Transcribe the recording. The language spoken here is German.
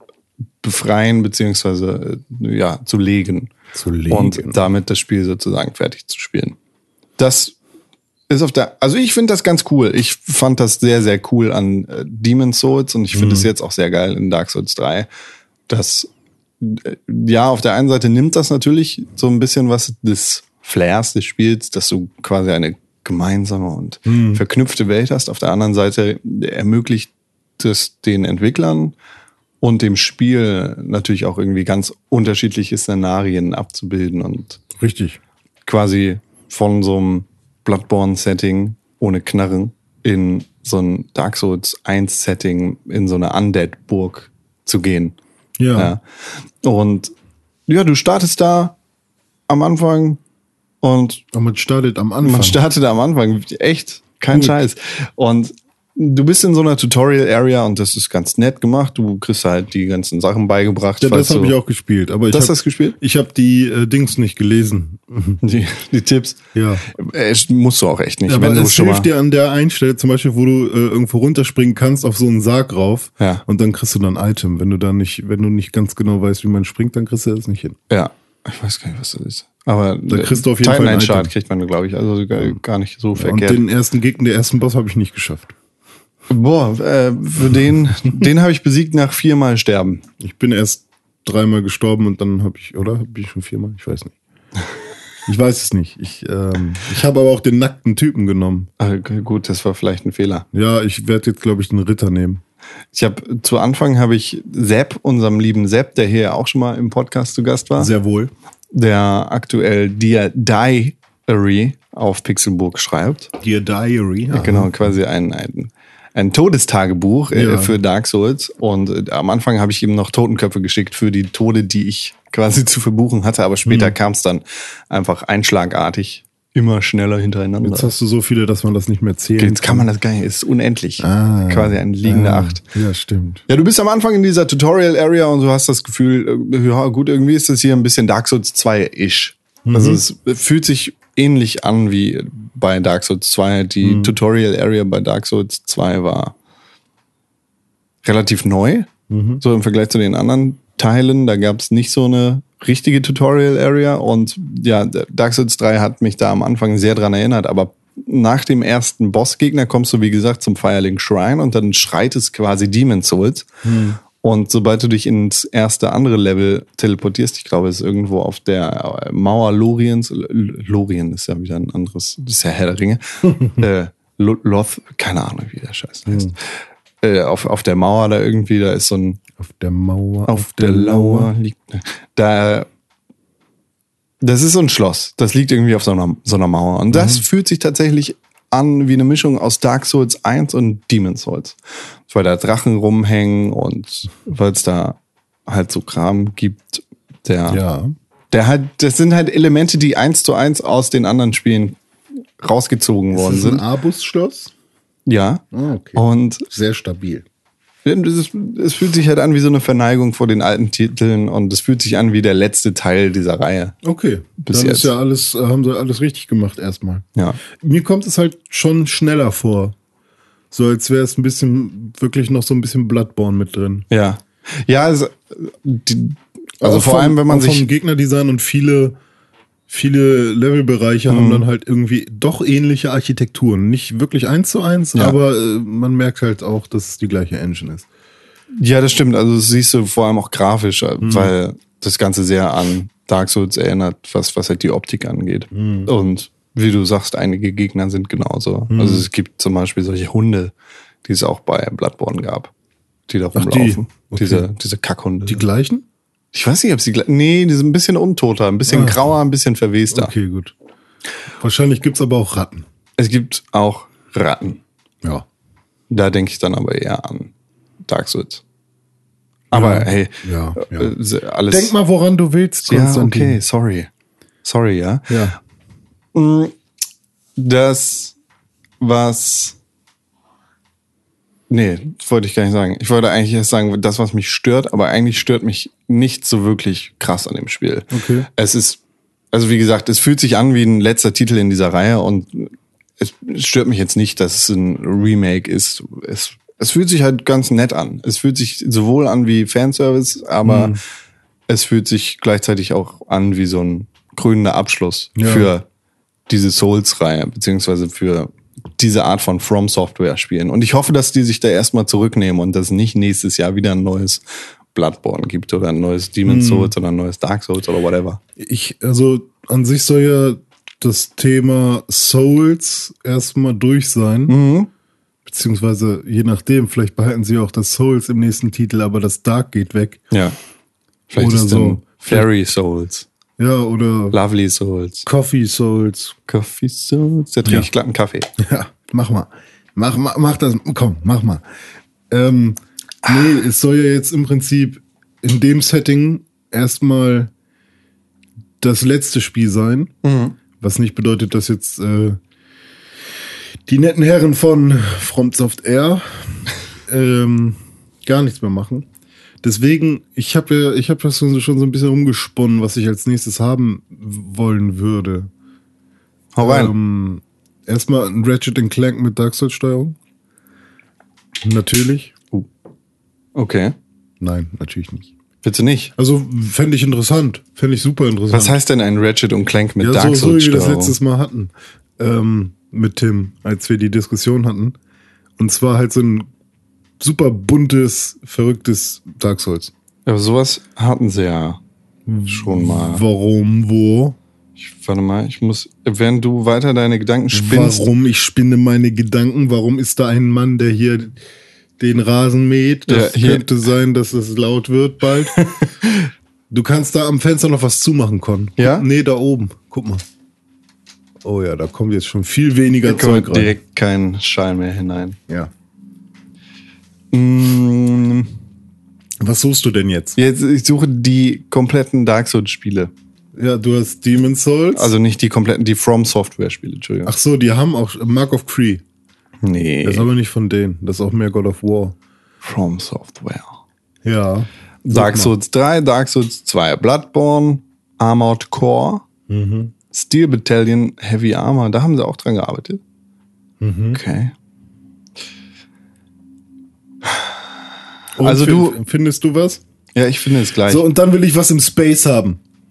befreien beziehungsweise äh, ja zu legen. Zu legen. und damit das Spiel sozusagen fertig zu spielen. Das ist auf der, also ich finde das ganz cool. Ich fand das sehr, sehr cool an äh, Demon's Souls und ich finde es jetzt auch sehr geil in Dark Souls 3, dass äh, ja, auf der einen Seite nimmt das natürlich so ein bisschen was des Flairs des Spiels, dass du quasi eine gemeinsame und verknüpfte Welt hast. Auf der anderen Seite ermöglicht es den Entwicklern und dem Spiel natürlich auch irgendwie ganz unterschiedliche Szenarien abzubilden und Richtig. quasi von so einem Bloodborne-Setting ohne Knarren in so ein Dark Souls 1-Setting in so eine Undead-Burg zu gehen. Ja. Ja. Und ja, du startest da am Anfang und Aber man startet am Anfang. man startet am Anfang. Echt, kein Scheiß. Und du bist in so einer Tutorial-Area und das ist ganz nett gemacht. Du kriegst halt die ganzen Sachen beigebracht. ja, falls das habe du- ich auch gespielt. Aber ich Das hab- hast du gespielt? Mhm. Ich habe die äh, Dings nicht gelesen. Die, die Tipps. Ja. Äh, musst du auch echt nicht. Ja, aber wenn du das schon mal hilft dir an der einen Stelle, zum Beispiel, wo du äh, irgendwo runterspringen kannst auf so einen Sarg rauf Ja. und dann kriegst du dann Item. Wenn du da nicht, wenn du nicht ganz genau weißt, wie man springt, dann kriegst du das nicht hin. Ja, ich weiß gar nicht, was das ist. Aber da kriegst du auf jeden Fall ein Chart Item. kriegt man, glaube ich. Also gar, gar nicht so Und verkehrt. den ersten Gegner, den ersten Boss habe ich nicht geschafft. Boah, äh, für den, den habe ich besiegt nach viermal Sterben. Ich bin erst dreimal gestorben und dann habe ich, oder? Bin ich schon viermal? Ich weiß nicht. Ich weiß es nicht. Ich, ähm, ich habe aber auch den nackten Typen genommen. Ah, g- gut, das war vielleicht ein Fehler. Ja, ich werde jetzt, glaube ich, den Ritter nehmen. Ich habe zu Anfang habe ich Sepp, unserem lieben Sepp, der hier auch schon mal im Podcast zu Gast war, Sehr wohl. der aktuell Dia Diary auf Pixelburg schreibt. Dear Diary. Ja. Genau, quasi ein, ein, ein Todestagebuch äh, Ja. für Dark Souls. Und äh, am Anfang habe ich ihm noch Totenköpfe geschickt für die Tode, die ich quasi zu verbuchen hatte. Aber später Mhm. kam es dann einfach einschlagartig immer schneller hintereinander. Jetzt hast du so viele, dass man das nicht mehr zählen Jetzt kann man das gar nicht, es ist unendlich. Ah. quasi ein liegende Ja. Acht. Ja, stimmt. Ja, du bist am Anfang in dieser Tutorial-Area und du hast das Gefühl, äh, ja gut, irgendwie ist das hier ein bisschen Dark Souls 2-ish. Also es fühlt sich ähnlich an wie bei Dark Souls 2. Die Tutorial-Area bei Dark Souls 2 war relativ neu, so im Vergleich zu den anderen Teilen. Da gab es nicht so eine richtige Tutorial-Area und ja, Dark Souls 3 hat mich da am Anfang sehr dran erinnert, aber nach dem ersten Bossgegner kommst du, wie gesagt, zum Firelink Shrine und dann schreit es quasi Demon Souls. Und sobald du dich ins erste andere Level teleportierst, ich glaube, es ist irgendwo auf der äh, Mauer Loriens, L- Lorien ist ja wieder ein anderes, das ist ja Herr der Ringe, äh, Lo- Loth, keine Ahnung, wie der Scheiß heißt. Äh, auf, auf der Mauer da irgendwie, da ist so ein, Auf der Mauer. auf der Lauer liegt. Da. Das ist so ein Schloss. Das liegt irgendwie auf so einer, so einer Mauer. Und das fühlt sich tatsächlich an wie eine Mischung aus Dark Souls 1 und Demon Souls. Weil da Drachen rumhängen und weil es da halt so Kram gibt, der, Ja. der halt, das sind halt Elemente, die eins zu eins aus den anderen Spielen rausgezogen worden Das ist ein sind. Arbusschloss. Ja. Ah, okay. Und Sehr stabil. Das ist- Es fühlt sich halt an wie so eine Verneigung vor den alten Titeln und es fühlt sich an wie der letzte Teil dieser Reihe. Okay, Bis dann jetzt. ist ja alles, äh, haben sie alles richtig gemacht erstmal. Ja. Mir kommt es halt schon schneller vor. So als wäre es ein bisschen, wirklich noch so ein bisschen Bloodborne mit drin. Ja. Ja, es, die, also Auch vor vom- allem, wenn man auch sich. Vom Gegnerdesign und viele, viele Levelbereiche Mhm. haben dann halt irgendwie doch ähnliche Architekturen. Nicht wirklich eins zu eins, Ja. aber äh, man merkt halt auch, dass es die gleiche Engine ist. Ja, das stimmt. Also das siehst du vor allem auch grafisch, äh, Mhm. weil das Ganze sehr an Dark Souls erinnert, was, was halt die Optik angeht. Mhm. Und wie du sagst, einige Gegner sind genauso. Also es gibt zum Beispiel solche Hunde, die es auch bei Bloodborne gab, die da die. rumlaufen. Okay. Diese, diese Kackhunde. Die gleichen? Ich weiß nicht, ob sie gleich. Nee, die sind ein bisschen untoter, ein bisschen grauer, ein bisschen verwester. Ah. Okay, gut. Wahrscheinlich gibt's aber auch Ratten. Es gibt auch Ratten. Ja. Da denke ich dann aber eher an Dark Souls. Aber hey, Ja, ja. äh, se- alles. Denk mal, woran du willst, ja, okay, sorry. Sorry, ja. Mm, Ja. Das, was. Nee, das wollte ich gar nicht sagen. Ich wollte eigentlich erst sagen, das, was mich stört, aber eigentlich stört mich nicht so wirklich krass an dem Spiel. Okay. Es ist, also wie gesagt, es fühlt sich an wie ein letzter Titel in dieser Reihe und es stört mich jetzt nicht, dass es ein Remake ist. Es, es fühlt sich halt ganz nett an. Es fühlt sich sowohl an wie Fanservice, aber es fühlt sich gleichzeitig auch an wie so ein krönender Abschluss Ja. für diese Souls-Reihe, beziehungsweise für diese Art von From Software-Spielen. Und ich hoffe, dass die sich da erstmal zurücknehmen und dass es nicht nächstes Jahr wieder ein neues Bloodborne gibt oder ein neues Demon's Souls oder ein neues Dark Souls oder whatever. Ich, also an sich soll ja das Thema Souls erstmal durch sein. Mhm. Beziehungsweise, je nachdem, vielleicht behalten sie auch das Souls im nächsten Titel, aber das Dark geht weg. Ja. Vielleicht Oder ist dann so. Fairy Souls, Ja, oder Lovely Souls, Coffee Souls. Coffee Souls. Da trinke Ja. ich glatten Kaffee. Ja, mach mal. Mach, mach, mach das. Komm, mach mal. Ähm, nee, es soll ja jetzt im Prinzip in dem Setting erstmal das letzte Spiel sein. Was nicht bedeutet, dass jetzt äh, die netten Herren von From Soft Air ähm, gar nichts mehr machen. Deswegen, ich habe ja, ich habe das schon so- schon so ein bisschen rumgesponnen, was ich als nächstes haben wollen würde. Hau rein. Ähm, erstmal ein Ratchet Clank mit Dark Souls Steuerung. Natürlich. Oh, okay. Nein, natürlich nicht. Bitte nicht. Also fände ich interessant. Fände ich super interessant. Was heißt denn ein Ratchet und Clank mit ja, Dark so, so Souls? wie wir das Steuerung? letztes Mal hatten. Ähm, mit Tim, als wir die Diskussion hatten. Und zwar halt so ein super buntes, verrücktes Dark Souls. Aber sowas hatten sie ja schon mal. Warum, wo? Ich, warte mal, ich muss, während du weiter deine Gedanken spinnst. Warum ich spinne meine Gedanken? Warum ist da ein Mann, der hier den Rasen mäht? Das Ja, hier- könnte sein, dass es laut wird bald. du kannst da am Fenster noch was zumachen, Con. Ja? Nee, da oben. Guck mal. Oh ja, da kommt jetzt schon viel weniger Da Zeug kommt rein. direkt kein Schein mehr hinein. Ja. Mm, Was suchst du denn jetzt? Jetzt, ich suche die kompletten Dark Souls-Spiele. Ja, du hast Demon Souls. Also nicht die kompletten, die From Software-Spiele, Entschuldigung. Ach so, die haben auch Mark of Cree. nee. Das ist aber nicht von denen. Das ist auch mehr God of War. From Software. Ja. Dark Souls 3, Dark Souls 2, Bloodborne, Armored Core, Mhm. Steel Battalion, Heavy Armor, da haben sie auch dran gearbeitet. Mhm. Okay. Und Also fin- Findest du was? Ja, ich finde es gleich. So, und dann will ich was im Space haben.